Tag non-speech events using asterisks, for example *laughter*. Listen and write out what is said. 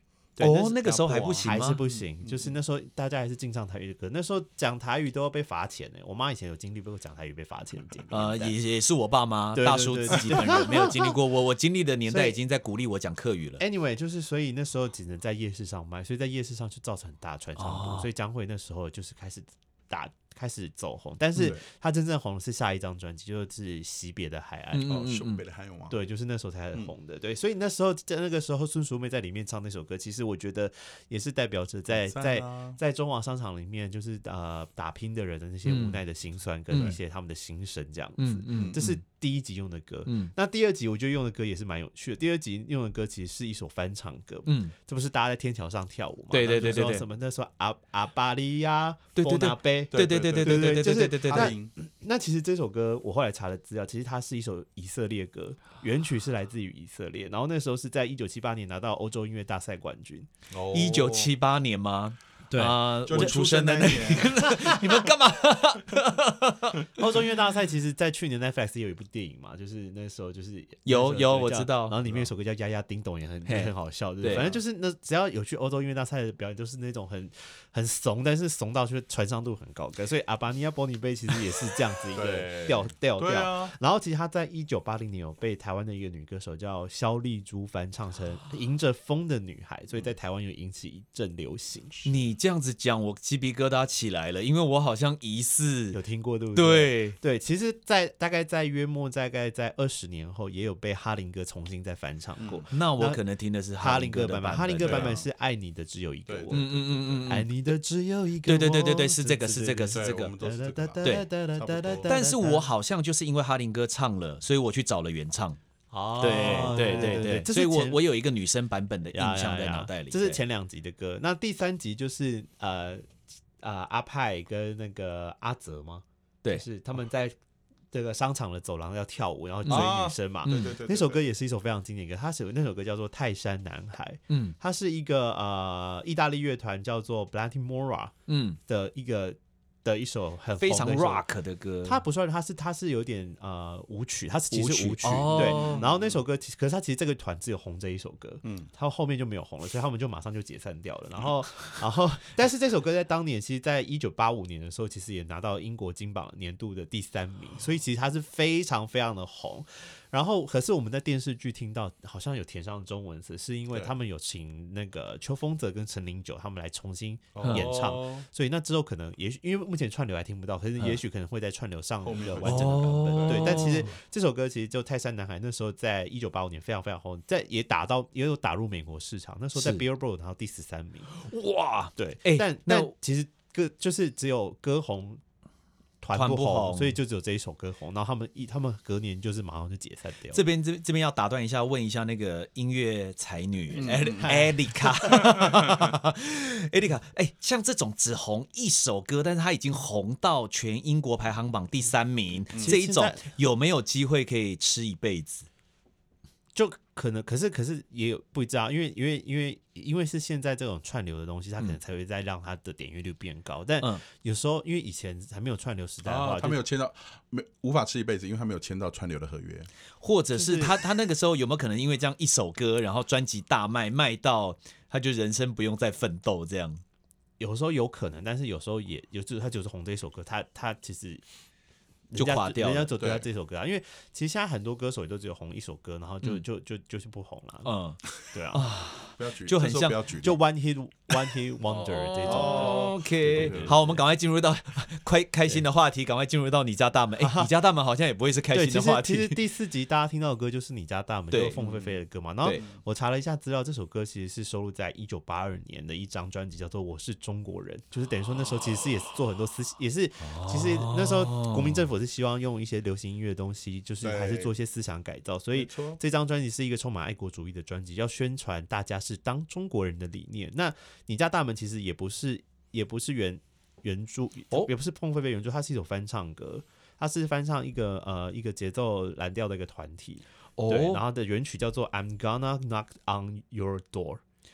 对哦是那个时候还不行啊还吗嗯是不行，就是那时候大家还是禁唱台语的歌。那时候讲台语都要被罚钱呢、我妈以前有经历过讲台语被罚钱的经历。呃，也也是我爸妈对对大叔对自己本人没有经历过，我我经历的年代所以已经在鼓励我讲客语了。 Anyway，就是所以那时候只能在夜市上卖，所以在夜市上就造成很大的传唱度，哦所以江蕙那时候就是开始打开始走红，但是对她真正红的是下一张专辑，就是《惜别的海岸》。嗯哦，嗯是嗯北的还有吗？对，就是那时候才红的，对，所以那时候在那个时候，孙淑妹在里面唱那首歌，其实我觉得也是代表着在、好赞在啊在中华商场里面，就是呃打拼的人的那些嗯无奈的辛酸跟嗯一些他们的心声这样子。嗯嗯，这是第一集用的歌，嗯那第二集我觉得用的歌也是蛮有趣的。第二集用的歌其实是一首翻唱歌，嗯，这不是大家在天桥上跳舞嘛？对对然后对就对说对什么那时候阿阿巴利亚，对对对波拿贝对对对对对对对对对对阿对，玲那其实这首歌我后来查了资料，其实它是一首以色列歌，原曲是来自于以色列，然后那时候是在一九七八年拿到欧洲音乐大赛冠军。哦一九七八年吗？对啊，就我你出出生生的那那一，年，你们干嘛？ *laughs* 欧洲音乐大赛其实在去年 Netflix 也有一部电影嘛，就是那时候就是有那时候有叫我知道然后里面有首歌叫《丫丫叮咚》，也很嘿也很好笑，对不对对，反正就是那只要有去欧洲音乐大赛的表演，都是那种很很怂，但是怂到却传唱度很高的，所以阿巴尼亚波尼贝其实也是这样 *laughs* 子一个对调调对调。啊，然后其实他在一九八零年有被台湾的一个女歌手叫肖丽珠翻唱成《迎着风的女孩》，所以在嗯台湾有引起一阵流行。你这样子讲，我鸡皮疙瘩起来了，因为我好像疑有似听过对不对？对对，其实在，大概在约莫大概在二十年后，也有被哈林哥重新再翻唱过。那我可能听的是嗯嗯哈林林哥哥的版本，哈林哥版对本啊是《爱你的哎只有一个对我对》，嗯嗯嗯嗯爱嗯。你的只有一个对我。对对对对，是这个是这个是对这我个啊们。都是这个啦对但是我好。好像就是因为哈林哥唱了，所以我去找了原唱。哦对对对这所以是我前我有一个女生版本的印呀象呀在呀脑袋里。这是对前两集的歌，那第三集就是呃呃阿派跟那个阿泽吗？对就是他们在这个商场的走廊要跳舞，然后追啊女生嗯嘛。对对对，对嗯那首歌也是一首非常经典的歌，它是那首歌叫做《泰山男孩》，嗯它是一个呃意大利乐团叫做 Blantimora 嗯，的一个的一首很非常红的一首 rock 的歌。它不算，它是它是有点呃舞曲，它是其舞实曲是舞曲哦对。然后那首歌其实，可是它其实这个团只有红这一首歌，嗯嗯，它后面就没有红了，所以他们就马上就解散掉了。然后， *laughs* 然后，但是这首歌在当年，其实在一九八五年的时候，其实也拿到英国金榜年度的第三名，所以其实它是非常非常的红。然后，可是我们在电视剧听到好像有填上中文词，是因为对他们有请那个邱风泽跟陈零九他们来重新哦演唱，所以那之后可能也许，因为目前串流还听不到，可是也许可能会在串流上后面的会完整的版本。嗯哦对，但其实这首歌其实就《泰山男孩》那时候在一九八五年非常非常红，在也打到也有打入美国市场，那时候在是 Billboard 拿到第十三名。哇，对，哎但那但其实歌就是只有歌红。团团不不红所以就只有这一首歌红，然后他们一他们隔年就是马上就解散掉了。这边这这边要打断一下，问一下那个音乐才女哎艾丽卡，艾丽卡，哎，像这种只红一首歌，但是她已经红到全英国排行榜第三名，这一种现在有没有机会可以吃一辈子？就可能，可是可是也有不知道，因为因为因为因为是现在这种串流的东西，它可能才会再让它的点阅率变高。但嗯有时候因为以前还没有串流时代的话，啊，他就没有签到，没无法吃一辈子，因为他没有签到串流的合约。或者是就是他他那个时候有没有可能因为这样一首歌，然后专辑大卖，卖到他就人生不用再奋斗这样？有时候有可能，但是有时候也有就是他就是红这一首歌，他他其实就垮掉了人家走对他对这首歌啊，因为其实现在很多歌手也都只有红一首歌，然后就、就就就是不红了，嗯，对啊，不要举，就很这时候像不要举例，就 one hit one hit wonder 哦这种。 OK，对好，我们赶快进入到 *laughs* 快开心的话题，赶快进入到你家大 *laughs* 门。哎、你家大门好像也不会是开对，心其的实话 *laughs* 其实题。第四集大家听到的歌就是《你家大门》，就对是凤飞飞的歌嘛。然后对我查了一下资料，这首歌其实是收录在一九八二年的一张专辑，叫做《我是中国人》，就是等于说那时候其实也是做很多思，也是其实那时候国民政府是希望用一些流行音乐的东西，就是还是对做一些思想改造，所没以错这张专辑是一个充满爱国主义的专辑，要宣传大家是当中国人的理念。那你家大门其实也不是也不是原原著，哦也不是碰飞飞原著，它是一首翻唱歌，它是翻唱一个呃一个节奏蓝调的一个团体，哦对，然后的原曲叫做 I'm Gonna Knock on Your Door，